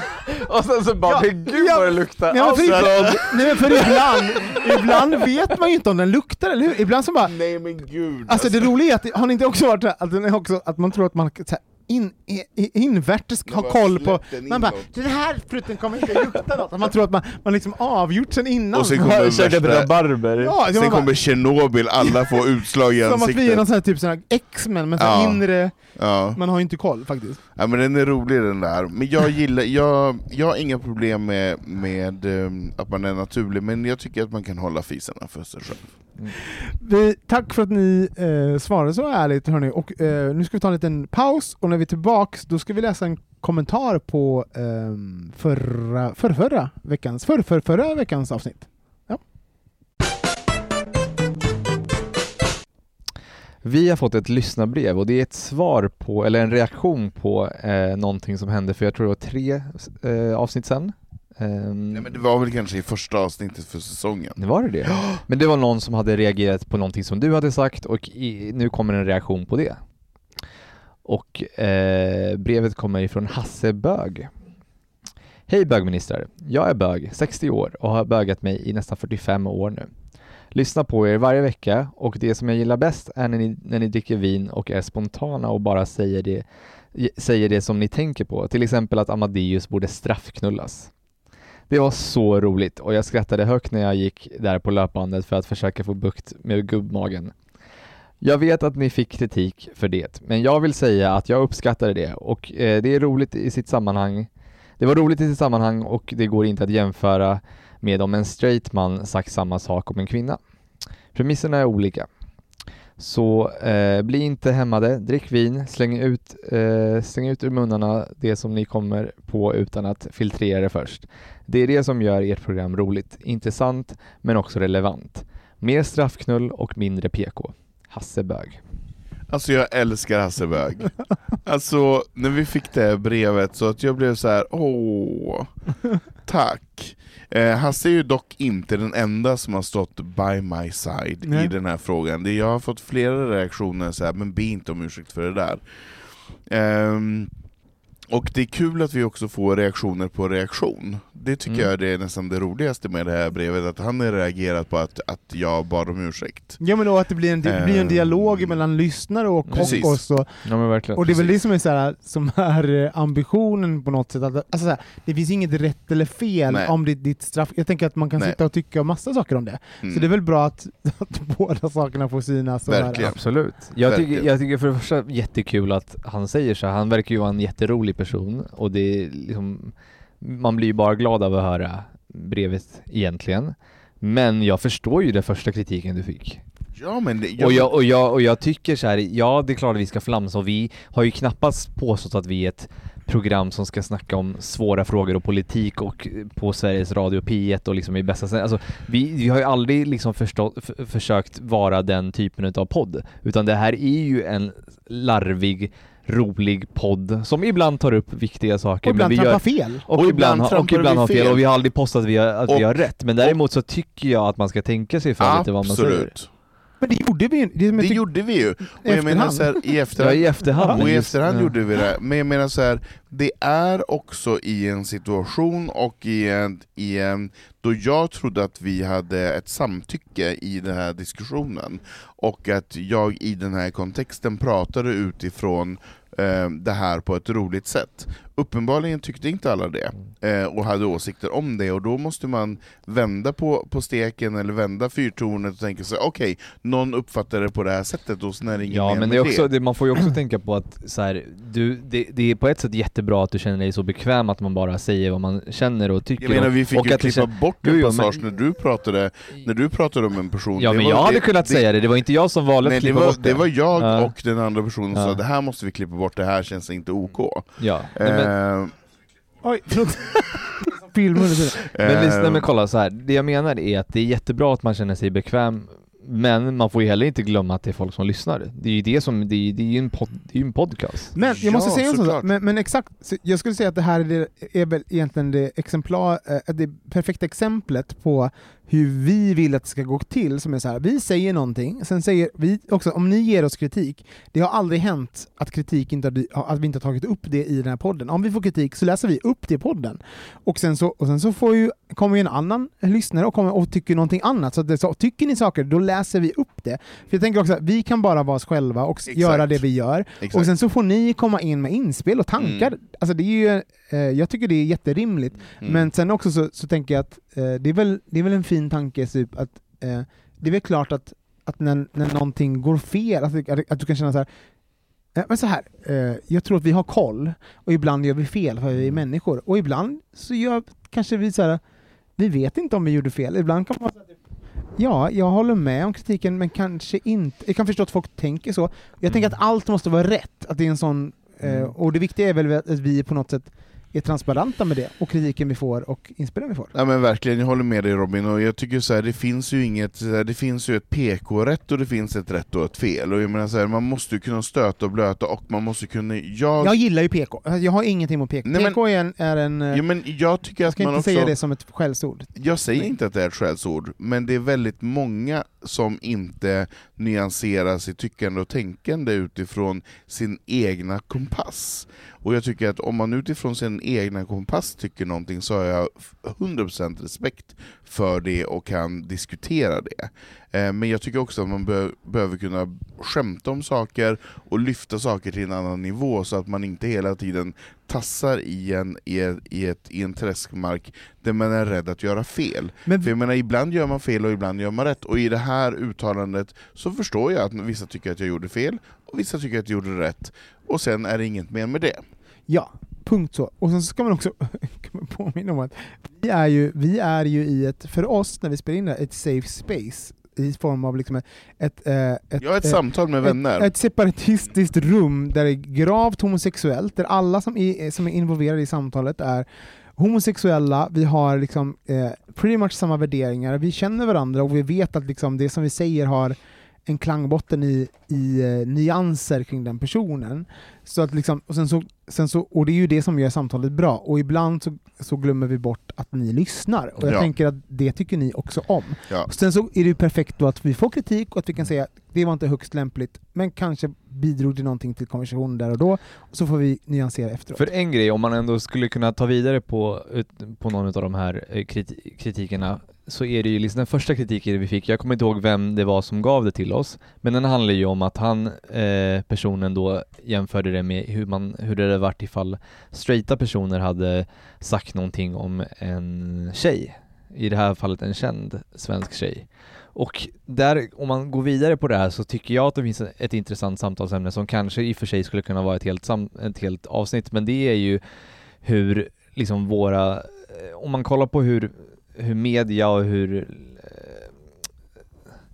Och sen så bara, Ja, men gud ja, vad det luktar! Nej men, för, Alltså, nej men för ibland, ibland vet man ju inte om den luktar, eller hur? Ibland så bara, Nej men gud! Alltså det roliga är att, har ni inte också varit så här, att, också, att man tror att man så här, in, i- invärtes Man har bara koll på, man bara den här prutten kommer inte lukta något, man tror att man, man liksom avgjort sen innan. Och sen jag kommer käkat värsta- rabarber. ja, så Sen kommer Tjernobyl, alla får utslag i som att vi är ansiktet. någon sån här, typ sån här X-Men, men så Ja. inre, Ja. man har ju inte koll faktiskt. ja men den är rolig den där. Men jag gillar, jag, jag har inga problem med, med ehm, att man är naturlig, men jag tycker att man kan hålla fisarna för sig själv. Vi, tack för att ni eh, svarade så ärligt hörni, och eh, nu ska vi ta en liten paus, och när vi är tillbaks då ska vi läsa en kommentar på ehm, förra, förra, förra veckans, för, för, förra veckans avsnitt. Vi har fått ett lyssnarbrev och det är ett svar på, eller en reaktion på eh, någonting som hände för jag tror det var tre eh, avsnitt sen. Ehm, Nej, men det var väl kanske i första avsnittet för säsongen. det var det det? Men det var någon som hade reagerat på någonting som du hade sagt och i, nu kommer en reaktion på det. Och eh, brevet kommer ifrån Hasse Bög. Hej bögministrar! Jag är bög, 60 år och har bögat mig i nästan 45 år nu. Lyssnar på er varje vecka och det som jag gillar bäst är när ni, när ni dricker vin och är spontana och bara säger det, säger det som ni tänker på. Till exempel att Amadeus borde straffknullas. Det var så roligt och jag skrattade högt när jag gick där på löpbandet för att försöka få bukt med gubbmagen. Jag vet att ni fick kritik för det, men jag vill säga att jag uppskattade det och eh, det är roligt i sitt sammanhang. Det var roligt i sitt sammanhang och det går inte att jämföra med om en straight man sagt samma sak om en kvinna. Premisserna är olika. Så eh, bli inte hämmade, drick vin, släng ut, eh, släng ut ur munnarna det som ni kommer på utan att filtrera det först. Det är det som gör ert program roligt, intressant men också relevant. Mer straffknull och mindre PK. Hasse Bög. Alltså jag älskar Hasse Bög. Alltså när vi fick det brevet så att jag blev så här: åh, tack. Eh, Hasse är ju dock inte den enda som har stått by my side Nej. i den här frågan. Det, jag har fått flera reaktioner så här, men be inte om ursäkt för det där. Ehm, Och det är kul att vi också får reaktioner på reaktion. Det tycker Mm. jag det är nästan det roligaste med det här brevet, att han har reagerat på att, att jag bad om ursäkt. Ja men då att det blir en, det blir en Ehm, dialog mellan lyssnare och, precis. och oss. Och, Ja men verkligen. och det är väl det som är, så här, som är eh, ambitionen på något sätt. Att, alltså så här, det finns inget rätt eller fel Nej. om ditt, ditt straff. Jag tänker att man kan Nej. sitta och tycka massa saker om det. Mm. Så det är väl bra att, att båda sakerna får synas. och Verkligen. Absolut. Jag Verkligen. tycker, jag tycker för det första jättekul att han säger så här. han verkar ju vara en jätterolig person och det är liksom, man blir ju bara glad av att höra brevet egentligen. Men jag förstår ju den första kritiken du fick. Ja men det, Och, jag, och, jag, och jag tycker så här, ja det är klart att vi ska flamsa och vi har ju knappast påstått att vi är ett program som ska snacka om svåra frågor och politik och på Sveriges Radio P1 och liksom i bästa sätt. Alltså, vi, vi har ju aldrig liksom förstått, f- försökt vara den typen av podd, utan det här är ju en larvig, rolig podd som ibland tar upp viktiga saker. Och ibland vi trampar fel. och, Och ibland, ibland har- och ibland vi har fel. fel. och vi har aldrig påstått att vi har, att vi Och- har rätt. Men däremot så tycker jag att man ska tänka sig för lite vad man säger. Absolut. Men det gjorde vi ju. Det, Det gjorde vi ju. Och jag menar så här, i Ja, efterhand, i efterhand. och i just- efterhand ja. gjorde vi det. Men jag menar så här, det är också i en situation och i en, i en då jag trodde att vi hade ett samtycke i den här diskussionen och att jag i den här kontexten pratade utifrån eh, det här på ett roligt sätt. Uppenbarligen tyckte inte alla det, eh, och hade åsikter om det, och då måste man vända på, på steken eller vända fyrtornet och tänka sig okej, någon uppfattar det på det här sättet och sen är det inget Ja mer men det är också, det, man får ju också tänka på att så här, du, det, det är på ett sätt jättebra att du känner dig så bekväm att man bara säger vad man känner och tycker. Jag menar vi fick och ju att det klippa bort en passage men- när du pratade, när du pratade om en person. Ja Det men var- jag hade det- kunnat det, säga det, det var inte jag som valde Nej, att det klippa var, bort det. det var jag Ja. och den andra personen som Ja. sa det här måste vi klippa bort, det här känns inte OK. Ja. Nej, men, Eh, Oj, förlåt. Film under tiden. men visst, nej, eh, men kolla så här. det jag menar är att det är jättebra att man känner sig bekväm men man får ju heller inte glömma att det är folk som lyssnar. Det är ju det som, det är, det är ju en, pod, det är ju en podcast. Men jag måste Ja, säga en sak, men, men exakt, jag skulle säga att det här är, det, är väl egentligen det, exemplar, eh, det perfekta exemplet på hur vi vill att det ska gå till, som är så här, vi säger någonting, sen säger vi också, om ni ger oss kritik, det har aldrig hänt att kritik inte har, att vi inte har tagit upp det i den här podden. Om vi får kritik så läser vi upp det i podden. Och sen så, och sen så får ju, kommer ju en annan lyssnare och, kommer och tycker någonting annat, så, det, så tycker ni saker, då läser vi upp det. För jag tänker också att vi kan bara vara oss själva och Exakt. göra det vi gör, exakt. och sen så får ni komma in med inspel och tankar. Mm. Alltså det är ju, eh, jag tycker det är jätterimligt. Mm. Men sen också så, så tänker jag att eh, det, är väl, det är väl en fin tanke, typ, att eh, det är väl klart att, att när, när någonting går fel, att, att, att du kan känna så här eh, men så här, eh, jag tror att vi har koll, och ibland gör vi fel för vi är människor, och ibland så gör kanske vi så här, vi vet inte om vi gjorde fel, ibland kan man säga typ, Ja, jag håller med om kritiken, men kanske inte. Jag kan förstå att folk tänker så. Jag tänker att allt måste vara rätt, att det är en sån... Eh, Mm. och det viktiga är väl att vi på något sätt är transparenta med det, och kritiken vi får och inspelen vi får. Ja men verkligen, jag håller med dig Robin, och jag tycker så här, det finns ju inget, det finns ju ett PK-rätt och det finns ett rätt och ett fel, och jag menar så här, man måste ju kunna stöta och blöta och man måste kunna... Jag, Jag gillar ju PK, jag har ingenting emot PK. Nej, men- PK är en... Är en eh, ja, men jag tycker jag att ska man inte också... säga det som ett skällsord. Jag säger Nej. inte att det är ett skällsord, men det är väldigt många som inte nyansera sitt tyckande och tänkande utifrån sin egna kompass. Och jag tycker att om man utifrån sin egna kompass tycker någonting så har jag 100% respekt för det och kan diskutera det. Eh, Men jag tycker också att man bör, behöver kunna skämta om saker och lyfta saker till en annan nivå så att man inte hela tiden tassar i en, i ett, i ett, i en träskmark där man är rädd att göra fel. Men För jag menar, ibland gör man fel och ibland gör man rätt, och i det här uttalandet så förstår jag att vissa tycker att jag gjorde fel, och vissa tycker att jag gjorde rätt, och sen är det inget mer med det. Ja, punkt så. Och sen så ska man också påminna om att vi är, ju, vi är ju i ett, för oss när vi spelar in det här, ett safe space i form av liksom ett, ett, eh, ett, Jag har ett eh, samtal med vänner. Ett, ett separatistiskt rum där det är gravt homosexuellt, där alla som är, som är involverade i samtalet är homosexuella, vi har liksom eh, pretty much samma värderingar, vi känner varandra och vi vet att liksom det som vi säger har en klangbotten i, i uh, nyanser kring den personen. Så att liksom, och, sen så, sen så, och det är ju det som gör samtalet bra, och ibland så, så glömmer vi bort att ni lyssnar. Och jag Ja. tänker att det tycker ni också om. Ja. Och Sen så är det ju perfekt då att vi får kritik och att vi kan säga det var inte högst lämpligt, men kanske bidrog det någonting till konversationen där och då, och så får vi nyansera efteråt. För en grej, om man ändå skulle kunna ta vidare på, på någon av de här eh, kriti- kritikerna, så är det ju liksom den första kritiken vi fick, jag kommer inte ihåg vem det var som gav det till oss, men den handlar ju om att han, eh, personen då jämförde det med hur, man, hur det hade varit ifall straighta personer hade sagt någonting om en tjej, i det här fallet en känd svensk tjej. Och där, om man går vidare på det här så tycker jag att det finns ett intressant samtalsämne som kanske i och för sig skulle kunna vara ett helt, sam, ett helt avsnitt, men det är ju hur liksom våra, om man kollar på hur, hur media och hur eh,